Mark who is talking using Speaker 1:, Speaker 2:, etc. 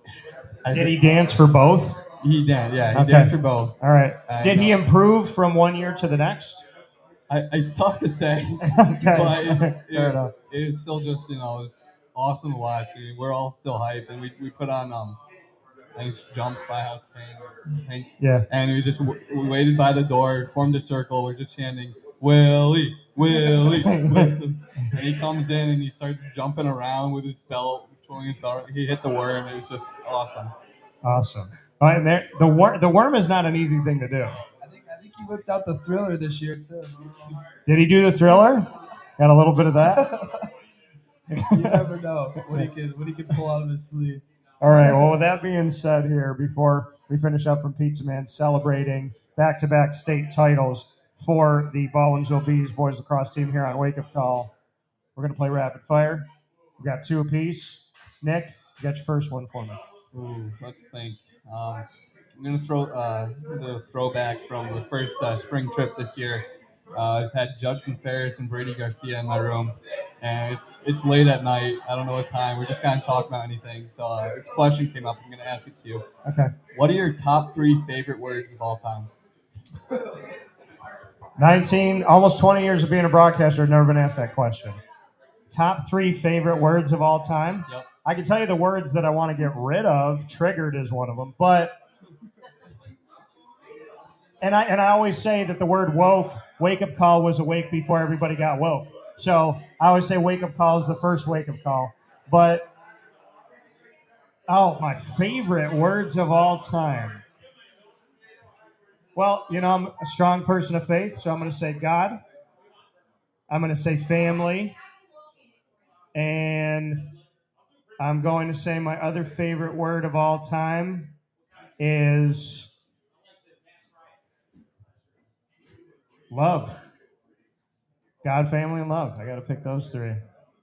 Speaker 1: I
Speaker 2: Did he dance for both?
Speaker 1: He did, yeah. He
Speaker 2: Okay.
Speaker 1: danced for both.
Speaker 2: All right.
Speaker 1: I
Speaker 2: Did he improve from one year to the next?
Speaker 1: I, it's tough to say,
Speaker 2: okay.
Speaker 1: but it, it, was still just you know it was awesome to watch. We're all still hyped, and we, we put on um I think it's jumps by House Pain, Pain,
Speaker 2: Yeah.
Speaker 1: and we just w- we waited by the door, formed a circle. We're just chanting Willie, Willie, Willie. and he comes in and he starts jumping around with his belt, twirling his belt. He hit the worm. It was just awesome.
Speaker 2: Awesome. All right, there, the worm. The worm is not an easy thing to do.
Speaker 3: I think I think he whipped out the thriller this year too.
Speaker 2: Did he do the thriller? Got a little bit of that.
Speaker 3: you never know what he can what he can pull out of his sleeve.
Speaker 2: All right. Well, with that being said, here before we finish up from Pizza Man celebrating back-to-back state titles for the Baldwinsville Bees boys lacrosse team here on Wake Up Call, we're gonna play rapid fire. We got two apiece. Nick, you got your first one for me.
Speaker 1: Ooh, let's think. Um, I'm gonna throw uh, the throwback from the first uh, spring trip this year. Uh, I've had Judson Ferris and Brady Garcia in my room, and it's it's late at night. I don't know what time. We're just kind of talking about anything. So uh, this question came up. I'm gonna ask it to you.
Speaker 2: Okay.
Speaker 1: What are your top three favorite words of all time?
Speaker 2: 19, almost 20 years of being a broadcaster, I've never been asked that question. Top three favorite words of all time?
Speaker 1: Yep.
Speaker 2: I can tell you the words that I want to get rid of. Triggered is one of them, but and I and I always say that the word woke, wake up call was awake before everybody got woke. So I always say wake up call is the first wake up call. But oh, my favorite words of all time. Well, you know, I'm a strong person of faith, so I'm going to say God, I'm going to say family. And I'm going to say my other favorite word of all time is love. God, family, and love. I got to pick those three.